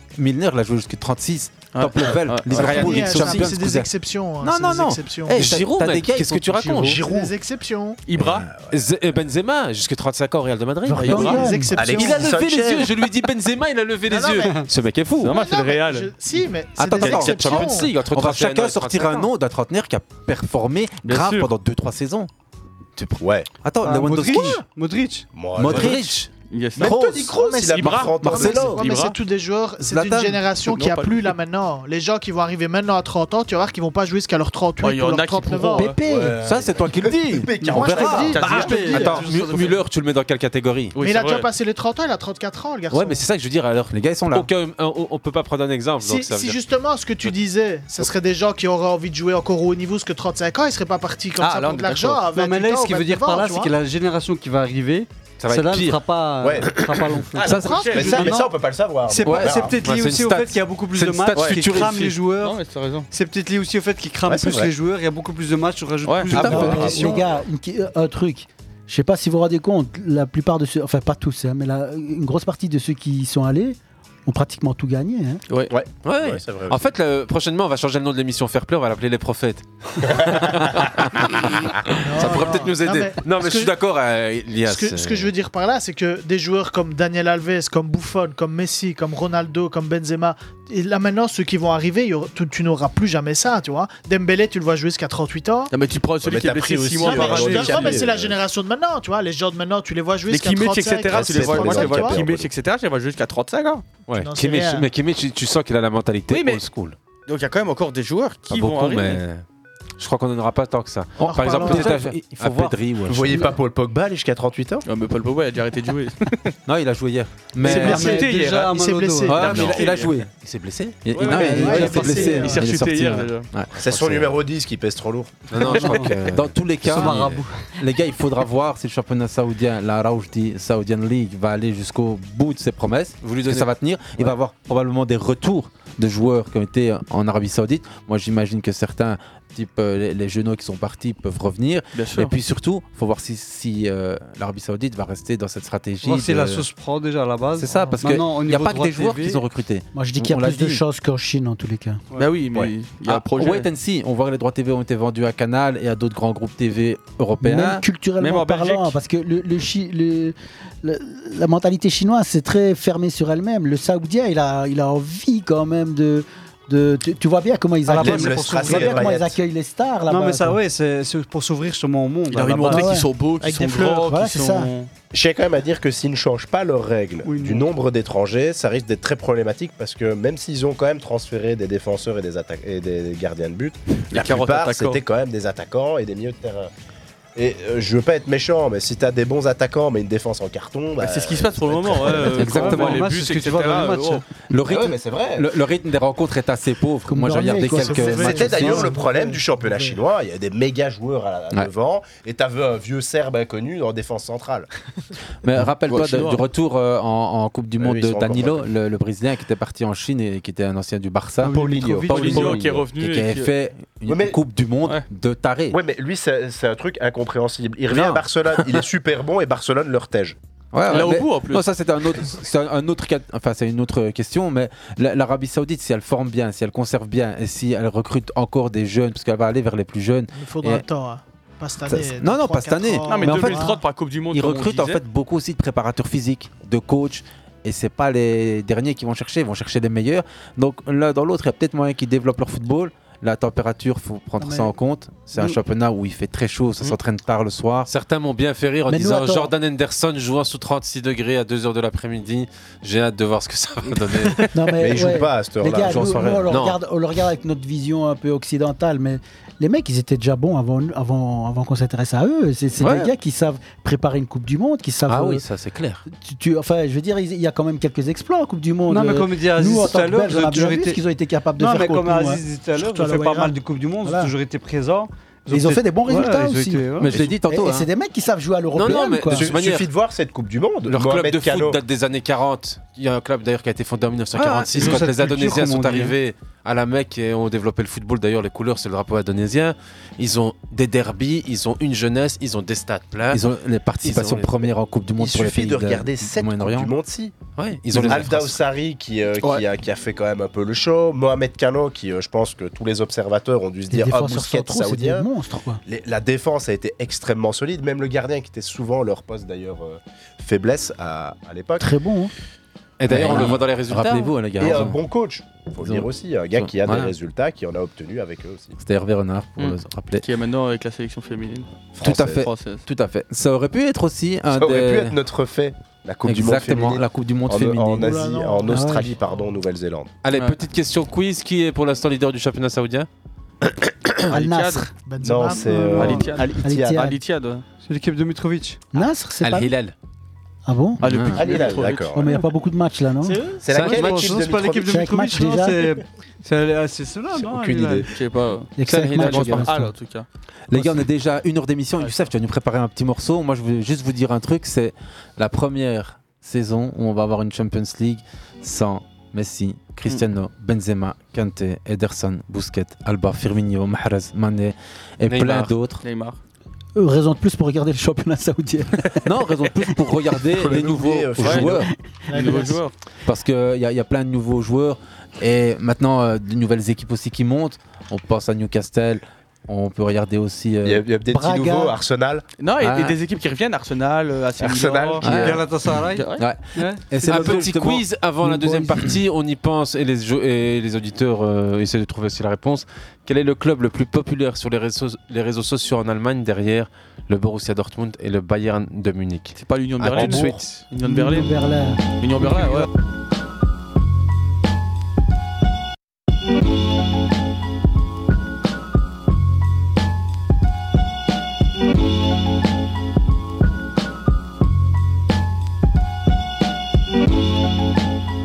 Milner, il a joué jusqu'à 36. Temple Bell, Ouais. Liverpool, Ouais. Chelsea. Ouais. C'est des exceptions. hein, Non, c'est non, des non. exceptions. Eh, Giroud, t'as mec, des gars, qu'est-ce ils que tu font- racontes Giroud. Ah, C'est des exceptions. Ibra, eh, Benzema, jusqu'à 35 ans au Real de Madrid. Vargas, Ibra. les exceptions. Il a levé Sanchez. les yeux, je lui ai dit Benzema, il a levé les Non, non, yeux. mais- Ce mec est fou. C'est normal, c'est le Non, mais Real. je- si, mais c'est attends, des attends, exceptions. Champions League, entre On va 31 chacun et sortir 35 un ans. nom d'un trentenaire qui a performé Bien grave sûr. Bah, pendant 2-3 saisons. Ouais. Attends, Ah, Lewandowski. Modric. Modric. Yes. Même Kroos. Toni Kroos, Ouais, il a Ibra. pas rentré. Ouais, mais c'est- Marcelo. ouais, mais Ibra. c'est tous des joueurs, c'est une Zlatan. génération qui Non, a pas plus là maintenant. Les gens qui vont arriver maintenant à 30 ans, tu vas voir qu'ils vont pas jouer jusqu'à leurs 38 Ouais, il y ou en a leurs qui 39 pourront, ans. hein. Pépé. Ouais. Ça, c'est toi qui le dis. Pépé, On Moi, je te verra. le dis. Bah, Moi, je te le dis. Attends, Mu- Müller, tu le mets dans quelle catégorie Mais il a déjà passé les 30 ans, il a 34 ans, le garçon. Ouais, mais c'est ça que je veux dire. Alors, les gars, ils sont là. on, on peut pas prendre un exemple. Si, donc ça veut si dire- justement ce que tu disais, ce serait des gens qui auraient envie de jouer encore au haut niveau, ce que 35 ans, ils seraient pas partis comme Ah, ça pour de l'argent. à Non, mais 28 là, ans, ce qu'il veut dire 29 par ans, là, tu c'est vois. que la génération qui va arriver, Ça va être celle-là ne pire. sera pas, Ouais. sera pas long feu. Ah, ça, c'est- mais ça- mais ça, on peut pas le savoir. C'est Ouais. pas- c'est peut-être Ouais, lié c'est aussi une au stat. fait qu'il y a beaucoup plus C'est de une matchs stat qui futuriste. crament les joueurs. Non, mais t'as raison. C'est peut-être lié aussi au fait qu'ils crament Ouais, c'est plus vrai. les joueurs. Il y a beaucoup plus de matchs, tu rajoutes plus Ah, de bah, compétitions. les gars, une qui- euh, un truc. Je sais pas si vous vous rendez compte, la plupart de ceux, enfin pas tous, hein, mais la- une grosse partie de ceux qui y sont allés ont pratiquement tout gagné. hein. Ouais. Ouais. Ouais, c'est vrai en fait, le- prochainement, on va changer le nom de l'émission Fairplay, on va l'appeler Les Prophètes. ça pourrait peut-être nous aider. Non, Non, mais- mais, parce je que- suis d'accord, euh, Elias. Ce que, ce que je veux dire par là, c'est que des joueurs comme Daniel Alves, comme Buffon, comme Messi, comme Ronaldo, comme Benzema, et là maintenant, ceux qui vont arriver, il y aura- tu, tu n'auras plus jamais ça, tu vois. Dembélé, tu le vois jouer jusqu'à 38 ans. Non, mais tu prends celui mais qui est t'as blessé pris 6 aussi, mois euh, par Ronaldo année. Qui a Non, mais mis, c'est la euh, génération de maintenant, tu vois. Les gens de maintenant, tu les vois jouer Les jusqu'à Kimmich, 35 etc. Tu les vois, moi, je les vois. Kimmich, etc. Je les vois jusqu'à 35 ans. Ouais. Tu n'en sais Kimmich, rien. mais Kimmich, tu, tu sens qu'il a la mentalité Oui, mais- old school. Donc il y a quand même encore des joueurs Pas qui vont beaucoup, arriver. mais je crois qu'on n'aura pas tant que ça. En Par exemple, reparlant- peut-être à, Il faut à voir. Pedri ou à- Vous voyez pas Paul Pogba aller jusqu'à 38 ans Non, mais Paul Pogba, il a déjà arrêté de jouer. Non, il a joué hier. Mais s'est blessé mais hier, déjà hein. à Il s'est Malodo. blessé. Ouais, Il a mais il a- blessé il a hier. joué. Il s'est blessé Ouais, ouais, ouais, il il est s'est blessé. hein. blessé. Il s'est est rechuté sorti, hier, ouais. déjà. Ouais. euh, C'est son numéro 10 qui pèse trop lourd. Non, non, je crois que- Dans tous les cas, Son marabout. les gars, il faudra voir si le championnat saoudien, la Raoudi Saoudian League, va aller jusqu'au bout de ses promesses. Vous lui que donnez- ça va tenir. Il va avoir probablement des retours de joueurs qui ont été en Arabie Saoudite. Moi, j'imagine que certains, type euh, les, les genoux qui sont partis, peuvent revenir. Bien sûr. Et puis surtout, faut voir si, si, euh, l'Arabie Saoudite va rester dans cette stratégie. Voir si de- la sauce prend déjà à la base. C'est ça, parce qu'il Maintenant, au n'y a niveau pas que droit des joueurs TV, qu'ils ont recrutés. Moi je dis qu'il y a On l'a plus de dit. choses qu'en Chine en tous les cas. Bah oui, mais Ouais. il y a un Ah, projet. Wait and see. On voit que les droits TV ont été vendus à Canal et à d'autres grands groupes TV européens. Même culturellement parlant, parce que le, le chi- le- le- la mentalité chinoise, c'est très fermée sur elle-même. Le saoudien, il a, il a envie quand même de. de tu, tu vois bien comment ils Ah, À la accueillent, base, c'est pour tu se vois bien rassurer, comment les ils accueillent les stars. Non, là-bas, mais ça, quoi. ouais, c'est c'est pour s'ouvrir sûrement au monde. Il a envie de là-bas. montrer qu'ils sont beaux, qu'ils Avec sont des fleurs, grands, voilà, qu'ils c'est sont- ça. bah, Je tiens quand même à dire que s'ils ne changent pas leurs règles du nombre d'étrangers, ça risque d'être très problématique parce que même s'ils ont quand même transféré des défenseurs et des, atta- et des gardiens de but, la carottes plupart attaquants. c'était quand même des attaquants et des milieux de terrain. Et euh, je veux pas être méchant, mais si t'as des bons attaquants mais une défense en carton, bah, c'est ce qui se passe pour le moment, ouais, euh, Exactement. Les buts, etc. oh. Le rythme, Ah ouais, mais c'est vrai. Le, le rythme des rencontres est assez pauvre. Moi, j'ai regardé quelques. C'était matchs c'était d'ailleurs aussi. le problème du championnat chinois. Il y a des méga joueurs à- à Ouais. devant et t'avais un vieux serbe inconnu en défense centrale. Mais rappelle-toi Ouais, de- chinois. du retour euh, en, en Coupe du Ah Monde oui, ils de sont encore Danilo, pas- le, le Brésilien qui était parti en Chine et qui était un ancien du Barça. Paulinho. Paulinho qui est revenu Qui, et avait qui- fait une Ouais, mais- Coupe du Monde de taré. Ouais, mais lui, c'est c'est un truc incompréhensible. Il revient Non. à Barcelone, il est super bon et Barcelone le retège. Ouais, ouais, Là au mais- bout, en plus. Non, ça c'est un autre, c'est un- un autre, cas- enfin c'est une autre question, mais la- l'Arabie Saoudite, si elle forme bien, si elle conserve bien, et si elle recrute encore des jeunes, parce qu'elle va aller vers les plus jeunes. Il faudra et- le temps. hein. Pas cette Ça- année. c'est- non, non, pas cette année. Non, mais en fait, 2030 par Coupe du Monde, Ils comme on recrutent en disait. fait beaucoup aussi de préparateurs physiques, de coachs. Et c'est pas les derniers qui vont chercher, ils vont chercher les meilleurs. Donc l'un dans l'autre, il y a peut-être moyen qu'ils développent leur football. La température, faut prendre Mais- ça en compte. C'est un Nous- championnat où il fait très chaud, ça Mm. s'entraîne tard le soir. Certains m'ont bien fait rire en Mais nous, disant attends. Jordan Henderson jouant sous 36 degrés à 2h de l'après-midi. J'ai hâte de voir ce que ça va donner. Non, ouais. Les gars, joue en nous- nous, soirée. on, le Non. regarde, on le regarde avec notre vision un peu occidentale, mais les mecs, ils étaient déjà bons avant, avant, avant qu'on s'intéresse à eux. C'est c'est Ouais. des gars qui savent préparer une Coupe du Monde, qui savent. Ah euh, oui, ça c'est clair. tu- tu- enfin, je veux dire, ils- il y a quand même quelques exploits en Coupe du Monde. Non, mais comme Euh, dit Aziz nous, en tout tant à que l'heure, Belges, vous on avez a bien toujours vu été- ce qu'ils ont été capables de Non, faire mais comme contre nous, Aziz hein. dit tout à l'heure, Surtout on à fait la pas Weyra. mal de Coupe du Monde, ils ont Voilà. toujours été présents. Ils ont, fait des bons Ouais, résultats ils ont aussi. été- ouais. Mais je l'ai dit tantôt, Et, et hein. c'est des mecs qui savent jouer à l'Europe. Non, non, mais de Il toute manière- suffit de voir cette Coupe du Monde. Leur Mohamed club de Kano. foot date des années 40. Il y a un club d'ailleurs qui a été fondé en 1946 Ah, ils ont quand cette les Indonésiens culture, comme sont on dit, arrivés à la Mecque et ont développé le football. D'ailleurs, les couleurs, c'est le drapeau indonésien. Ils ont des derbies, ils ont une jeunesse, ils ont des stades pleins. Ils ont les participations les- premières en Coupe du Monde Il pour les suffit pays de regarder du cette Moyen-Orient. Coupe du Monde, si. Ouais, ils ont les Al Daoussari qui, euh, qui a, qui a fait quand même un peu le show. Mohamed Kano qui, euh, je pense que tous les observateurs ont dû se Les dire Ah, défenseurs Busquets centraux, c'est des saoudien. monstres, quoi. Les- la défense a été extrêmement solide. Même le gardien qui était souvent leur poste d'ailleurs euh, faiblesse à, à l'époque. euh, Très bon. Et d'ailleurs, on le voit dans les résultats. hein. Et un bon coach, faut le Ils dire ont- aussi. Un gars ils ont- qui a voilà. des résultats, qui en a obtenu avec eux aussi. C'était Hervé Renard pour Mm. le rappeler. Hmm. Qui est maintenant avec la sélection féminine. Tout à Française. fait. Française. Tout à fait. Ça aurait pu être aussi un Ça aurait des- pu être notre fait. La Coupe du Monde Exactement, féminine. la Coupe du Monde En- féminine. Oh En Oula, Asie, non. en Ah Australie, ouais. pardon, en Nouvelle-zélande. Allez, petite question quiz. Qui est pour l'instant leader du championnat saoudien Al Nasr. Non, c'est, euh, Al Ittihad. Al Ittihad. Al Ittihad, ouais. C'est l'équipe de Mitrovic. Nasr, c'est pas. Hilal. Ah bon Ah, le but Al Hilal, d'accord. Ouais, mais il n'y a pas beaucoup de matchs là, non C'est laquelle un match, équipe non, de C'est pas l'équipe de Mitrovic Cinq Mitrovic, matchs non, déjà c'est. C'est ah, c'est cela, non aucune Al-Hilal idée. Je sais pas. Il y a que cinq Al-Hilal matchs, commence par il y a Al, l'instant. en tout cas. Les gars, on est déjà une heure d'émission. Youssef, tu vas nous préparer un petit morceau. Moi, je voulais juste vous dire un truc c'est la première saison où on va avoir une Champions League sans Messi, Cristiano, Mm. Benzema, Kante, Ederson, Busquets, Alba, Firmino, Mahrez, Mané et plein Neymar. d'autres. Neymar. Euh, Raison de plus pour regarder le championnat saoudien. Non, raison de plus pour regarder Faut les l'oublier, nouveaux euh, faut joueurs. l'oublier. Les nouveaux joueurs. Parce qu'il y, a- y a plein de nouveaux joueurs et maintenant euh, de nouvelles équipes aussi qui montent. On pense à Newcastle, on peut regarder aussi. euh, Il y a, il y a des petits nouveaux, Arsenal. Non, et, et Ah. des équipes qui reviennent, Arsenal, euh, AC Milan. Arsenal, qui- Ouais. Galatasaray. Ouais. Et c'est un l'objet, petit justement, quiz avant la New deuxième Boys. partie, on y pense et les, jo- et les auditeurs euh, essaient de trouver aussi la réponse. Quel est le club le plus populaire sur les réseaux, les réseaux sociaux en Allemagne derrière le Borussia Dortmund et le Bayern de Munich C'est pas l'Union de Berlin, Hambourg. Union de Berlin. Union Berlin, ouais.